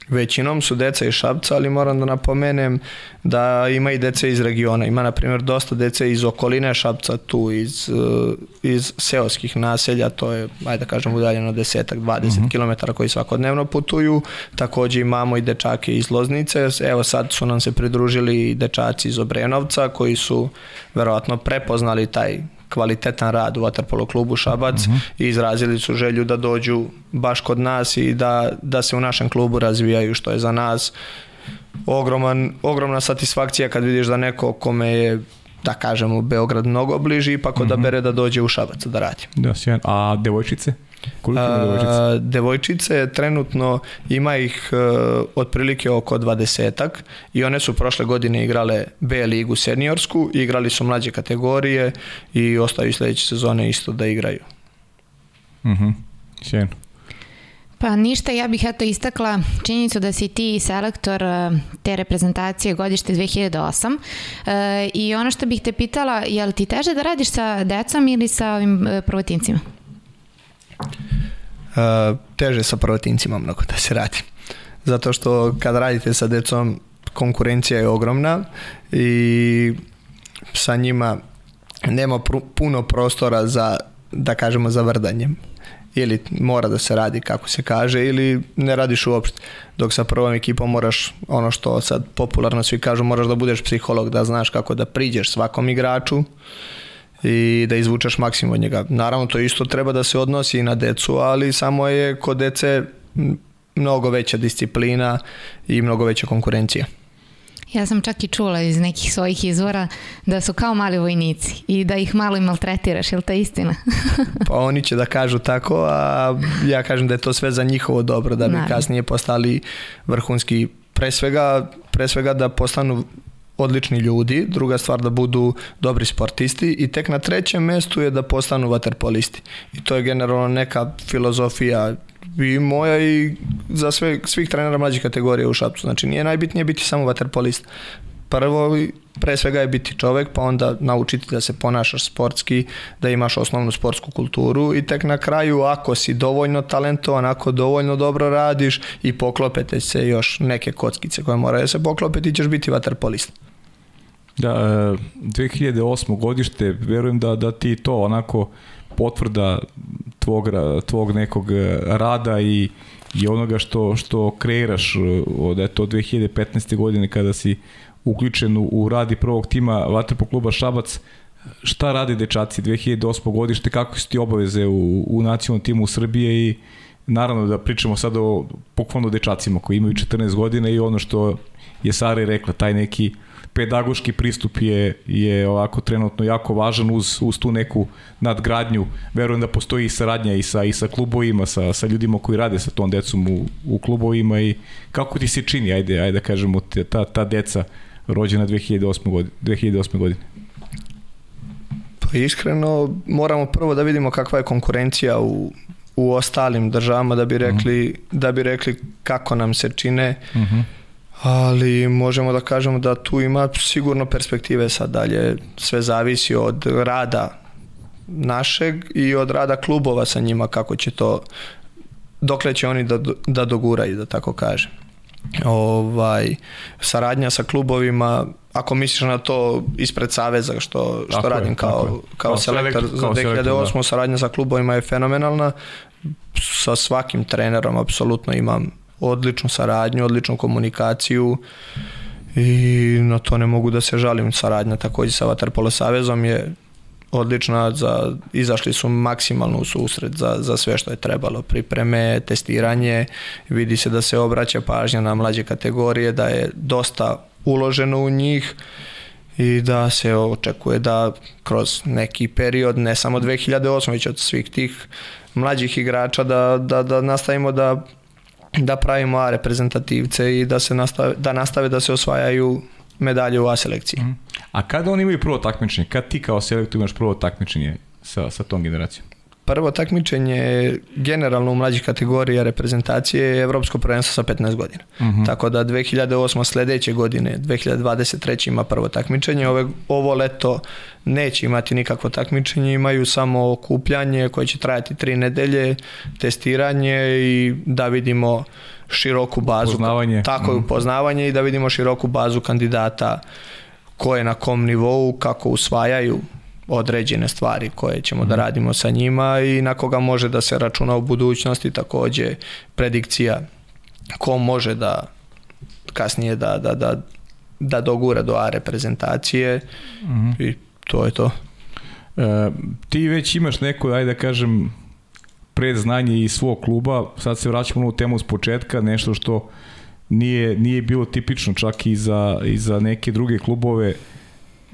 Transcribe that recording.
Većinom su deca iz Šabca, ali moram da napomenem da ima i deca iz regiona. Ima, na primjer, dosta dece iz okoline Šabca, tu iz, eh, iz seoskih naselja, to je, ajde da kažem, udaljeno desetak, 20 uh -huh. km koji svakodnevno putuju. Takođe imamo i dečake iz Loznice. Evo sad su nam se pridružili dečaci iz Obrenovca koji su verovatno prepoznali taj kvalitetan rad u Waterpolo klubu Šabac uh mhm. -huh. i izrazili su želju da dođu baš kod nas i da, da se u našem klubu razvijaju što je za nas ogroman, ogromna satisfakcija kad vidiš da neko kome je da kažemo Beograd mnogo bliži, ipak -hmm. odabere da dođe u Šabac da radi. Da, sjajan. A devojčice? Koliko ima devojčice? devojčice trenutno ima ih uh, otprilike oko dvadesetak i one su prošle godine igrale B ligu seniorsku, igrali su mlađe kategorije i ostaju sledeće sezone isto da igraju. Mhm, mm sjajno. Pa ništa, ja bih eto istakla činjenicu da si ti selektor e, te reprezentacije godište 2008 e, i ono što bih te pitala, je li ti teže da radiš sa decom ili sa ovim e, prvotincima? Teže sa prvotincima mnogo da se radi. Zato što kad radite sa decom konkurencija je ogromna i sa njima nema puno prostora za da kažemo za vrdanjem ili mora da se radi kako se kaže ili ne radiš uopšte. Dok sa prvom ekipom moraš, ono što sad popularno svi kažu, moraš da budeš psiholog, da znaš kako da priđeš svakom igraču i da izvučeš maksimum od njega. Naravno to isto treba da se odnosi i na decu, ali samo je kod dece mnogo veća disciplina i mnogo veća konkurencija. Ja sam čak i čula iz nekih svojih izvora da su kao mali vojnici i da ih malo i maltretiraš, je li to istina? pa oni će da kažu tako, a ja kažem da je to sve za njihovo dobro, da bi Naravno. kasnije postali vrhunski pre svega, pre svega da postanu odlični ljudi, druga stvar da budu dobri sportisti i tek na trećem mestu je da postanu vaterpolisti. I to je generalno neka filozofija i moja i za sve, svih trenera mlađih kategorija u Šapcu. Znači nije najbitnije biti samo vaterpolist. Prvo, pre svega je biti čovek, pa onda naučiti da se ponašaš sportski, da imaš osnovnu sportsku kulturu i tek na kraju ako si dovoljno talentovan, ako dovoljno dobro radiš i poklopete se još neke kockice koje moraju da se poklope, ti ćeš biti vaterpolist. Da, 2008. E, godište, verujem da, da ti to onako potvrda tvog, tvog nekog e, rada i, i onoga što, što kreiraš e, od eto, 2015. godine kada si uključen u, u radi prvog tima Vatrpo kluba Šabac, šta radi dečaci 2008. godište, kako su ti obaveze u, u nacionalnom timu Srbije i naravno da pričamo sad o pokvalno dečacima koji imaju 14 godina i ono što je Sara rekla, taj neki uh, pedagoški pristup je, je ovako trenutno jako važan uz, uz tu neku nadgradnju. Verujem da postoji i saradnja i sa, i sa klubovima, sa, sa ljudima koji rade sa tom decom u, u klubovima i kako ti se čini, ajde, ajde da kažemo, ta, ta deca rođena 2008. godine. 2008. godine? Pa iskreno moramo prvo da vidimo kakva je konkurencija u, u ostalim državama da bi mhm. rekli, uh -huh. da bi rekli kako nam se čine. Uh mhm. -huh ali možemo da kažemo da tu ima sigurno perspektive sad dalje. Sve zavisi od rada našeg i od rada klubova sa njima kako će to dokle će oni da, da doguraju, da tako kažem. Ovaj, saradnja sa klubovima, ako misliš na to ispred Saveza što, što tako radim je, kao, kao, kao selektor za 2008. Da. saradnja sa klubovima je fenomenalna. Sa svakim trenerom apsolutno imam odličnu saradnju, odličnu komunikaciju i na to ne mogu da se žalim. Saradnja takođe sa Vaterpolo Savezom je odlična, za, izašli su maksimalno u susret za, za sve što je trebalo, pripreme, testiranje, vidi se da se obraća pažnja na mlađe kategorije, da je dosta uloženo u njih i da se očekuje da kroz neki period, ne samo 2008, već od svih tih mlađih igrača da, da, da nastavimo da da pravimo A reprezentativce i da se nastave, da nastave da se osvajaju medalje u A selekciji. Mm. A kada oni imaju prvo takmičenje? Kad ti kao selektor imaš prvo takmičenje sa, sa tom generacijom? Prvo takmičenje generalno u mlađih kategorija reprezentacije je Evropsko prvenstvo sa 15 godina. Uh mhm. -huh. Tako da 2008. sledeće godine, 2023. ima prvo takmičenje. Ove, ovo leto neće imati nikakvo takmičenje, imaju samo okupljanje koje će trajati tri nedelje, testiranje i da vidimo široku bazu. Poznavanje. Tako je, mhm. upoznavanje i da vidimo široku bazu kandidata ko je na kom nivou, kako usvajaju određene stvari koje ćemo mm. da mhm. radimo sa njima i na koga može da se računa u budućnosti takođe predikcija ko može da kasnije da, da, da, da dogura do A reprezentacije mm. i to je to. E, ti već imaš neko, ajde da kažem, predznanje iz svog kluba, sad se vraćamo na temu s početka, nešto što nije, nije bilo tipično čak i za, i za neke druge klubove,